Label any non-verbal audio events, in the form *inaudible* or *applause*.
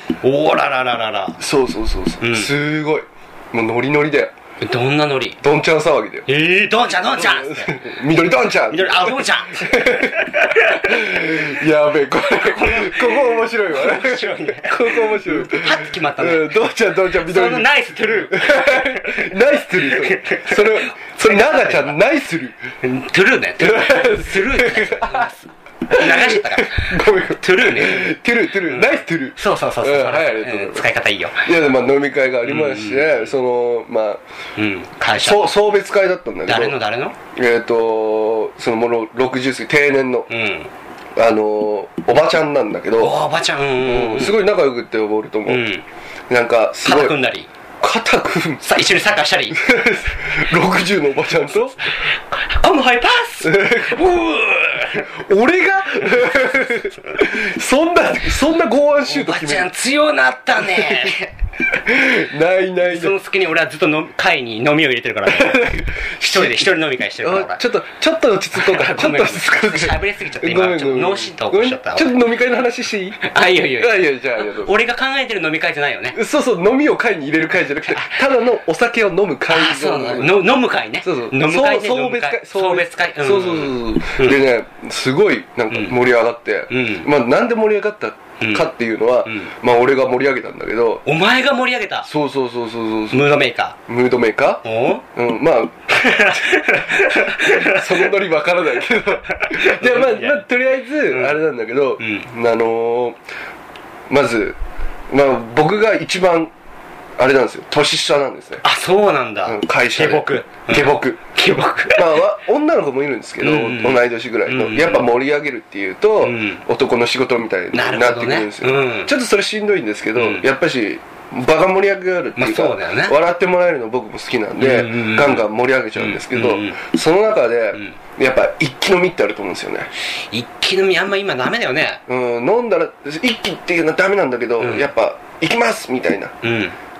おーらららららそうそうそうそう、うんすごいもうノリノリだよどんなノリどんちゃん騒ぎだよえー、どんちゃんどんちゃんっつ *laughs* って緑どんちゃん緑あどんちゃんやべえこれここ面白いわ *laughs* 面白いねここ面白いはって決まったねうんどんちゃんどんちゃん緑そのナイストゥルナイスするそれそれ奈々ちゃんナイスするートゥルーねトゥルートゥルーって流しちゃったからごめんごめんトゥルーねトゥルートゥルーナイストゥルーそうそうそうそう、うんはいありがとうございますうん使い方いいよいやでもまあ飲み会がありまして、そのまあうん会社そう送別会だったんだけど誰の誰のえっ、とそのもの60過ぎ定年の、うんあのおばちゃんなんだけおど、おばちゃんうんうんすごい仲良くって俺とも、うんなんかすご肩い組んだり肩組むさ一緒にサッカーしたり *laughs* 60のおばちゃんとこのハイパスうー俺が *laughs* そんなそんな剛腕シューおトば決ちめゃん強なったねるないないそないの隙に俺はずっとの会に飲みを入れてるからね一人で一人飲み会してるからあちょっとちょっと落ち着こうか *laughs* ごめんごめちょんっと落ち着こうかちょっと喋りすぎちゃった今ごめんごめんちょっと脳震盪起こしちゃったごめんちょっと飲み会の話していいあいいよいいよいやじゃあありがとう俺が考えてる飲み会じゃないよねそうそう飲みを会に入れる会じゃなくてただのお酒を飲む会あそうなのの飲む会ねそうそう飲む会ねそう飲送む別会会送別会そうそううそうそうでねすごいなんか盛り上がって、うんまあなんで盛り上がったかっていうのは、うんまあ俺が盛り上げたんだけどお前が盛り上げたそうそうそうそうそうムードメーカムードメーカーおーうんまあ *laughs* そのノリわからないけ *laughs* どじゃあまいやあ、まあ、とりあえずあれなんだけど、うんあのーまずまあ僕が一番あれなんですよ年下なんですねあそうなんだうん会社で下僕下僕下僕まあわ、女の子もいるんですけど、うん同い年ぐらいの、うんやっぱ盛り上げるっていうと、うん男の仕事みたいにななってくるほどるんねですよ、うんちょっとそれしんどいんですけど、うんやっぱし場が盛り上がるっていうか、まあそうだよね笑ってもらえるの僕も好きなんで、うんうんうんガンガン盛り上げちゃうんですけど、うんうんその中で、うやっぱ一気飲みってあると思うんですよね、一気飲みあんま今ダメだよねうん、飲んだら一気っていうのはダメなんだけど、うんやっぱ行きますみたいなうん